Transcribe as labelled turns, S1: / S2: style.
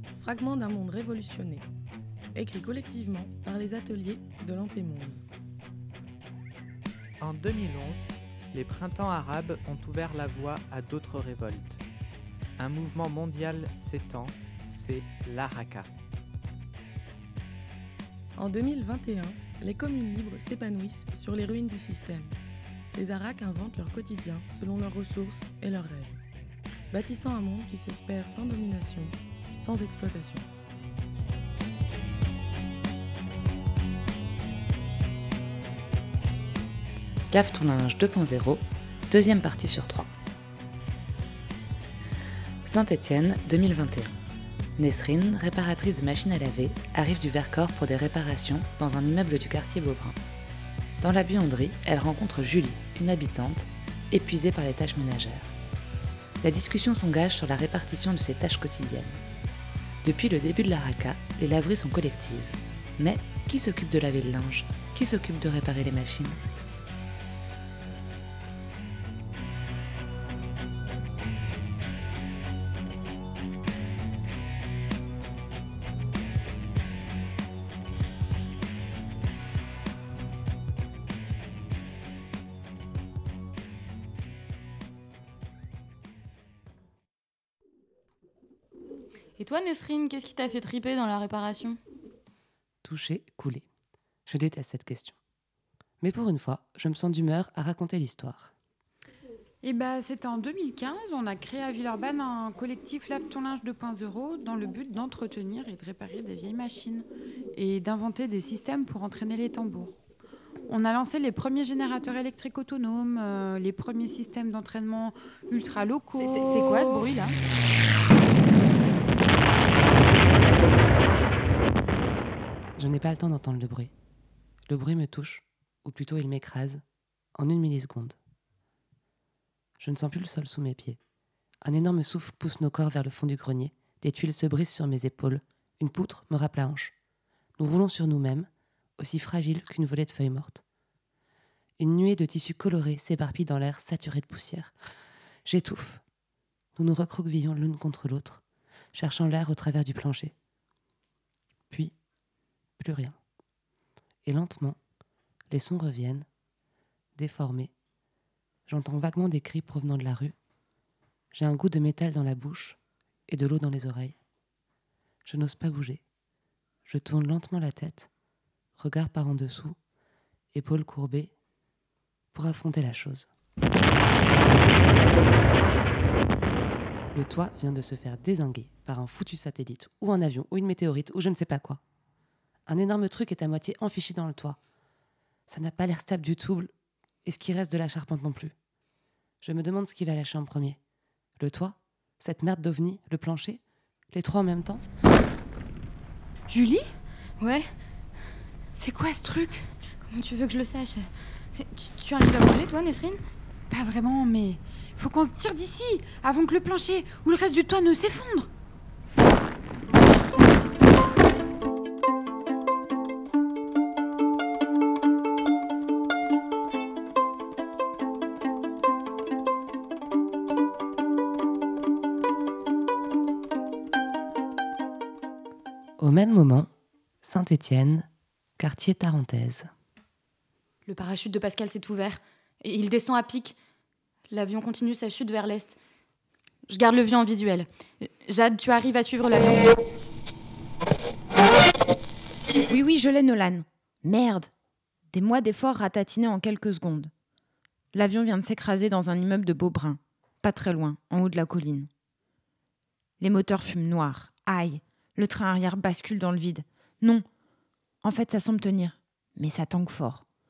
S1: fragments d'un monde révolutionné, écrit collectivement par les ateliers de l'Antémonde.
S2: En 2011, les printemps arabes ont ouvert la voie à d'autres révoltes. Un mouvement mondial s'étend, c'est l'Araka.
S1: En 2021, les communes libres s'épanouissent sur les ruines du système. Les Arak inventent leur quotidien selon leurs ressources et leurs rêves bâtissant un monde qui s'espère sans domination, sans exploitation.
S3: Lave ton linge 2.0, deuxième partie sur 3. Saint-Étienne, 2021. Nesrine, réparatrice de machines à laver, arrive du Vercors pour des réparations dans un immeuble du quartier Beaubrun. Dans la buanderie, elle rencontre Julie, une habitante, épuisée par les tâches ménagères la discussion s'engage sur la répartition de ces tâches quotidiennes. Depuis le début de la RACA, les laveries sont collectives. Mais qui s'occupe de laver le linge? Qui s'occupe de réparer les machines?
S4: Et toi, Nesrine, qu'est-ce qui t'a fait triper dans la réparation?
S5: Toucher, couler. Je déteste cette question. Mais pour une fois, je me sens d'humeur à raconter l'histoire.
S6: Eh ben, c'était en 2015, on a créé à Villeurbanne un collectif Lave ton linge 2.0 dans le but d'entretenir et de réparer des vieilles machines et d'inventer des systèmes pour entraîner les tambours. On a lancé les premiers générateurs électriques autonomes, euh, les premiers systèmes d'entraînement ultra locaux.
S4: C'est quoi ce bruit là?
S5: Je n'ai pas le temps d'entendre le bruit. Le bruit me touche, ou plutôt il m'écrase, en une milliseconde. Je ne sens plus le sol sous mes pieds. Un énorme souffle pousse nos corps vers le fond du grenier, des tuiles se brisent sur mes épaules, une poutre me râpe la hanche. Nous roulons sur nous-mêmes, aussi fragiles qu'une volée de feuilles mortes. Une nuée de tissus colorés s'éparpille dans l'air saturé de poussière. J'étouffe. Nous nous recroquevillons l'une contre l'autre, cherchant l'air au travers du plancher. Puis, plus rien. Et lentement, les sons reviennent, déformés. J'entends vaguement des cris provenant de la rue. J'ai un goût de métal dans la bouche et de l'eau dans les oreilles. Je n'ose pas bouger. Je tourne lentement la tête, regard par en dessous, épaules courbées, pour affronter la chose. Le toit vient de se faire désinguer par un foutu satellite, ou un avion, ou une météorite, ou je ne sais pas quoi. Un énorme truc est à moitié enfiché dans le toit. Ça n'a pas l'air stable du tout, et ce qui reste de la charpente non plus. Je me demande ce qui va lâcher en premier. Le toit Cette merde d'ovni Le plancher Les trois en même temps?
S6: Julie?
S4: Ouais
S6: C'est quoi ce truc?
S4: Comment tu veux que je le sache? Tu, tu arrives à bouger, toi, Nesrine?
S6: Pas vraiment, mais faut qu'on se tire d'ici avant que le plancher ou le reste du toit ne s'effondre.
S5: Au même moment, Saint-Étienne, quartier Tarentaise.
S4: Le parachute de Pascal s'est ouvert et il descend à pic. L'avion continue sa chute vers l'est. Je garde le vieux en visuel. Jade, tu arrives à suivre l'avion
S7: Oui, oui, je l'ai, Nolan. Merde Des mois d'efforts ratatinés en quelques secondes. L'avion vient de s'écraser dans un immeuble de Beaubrun, pas très loin, en haut de la colline. Les moteurs fument noir. Aïe Le train arrière bascule dans le vide. Non En fait, ça semble tenir. Mais ça tangue fort.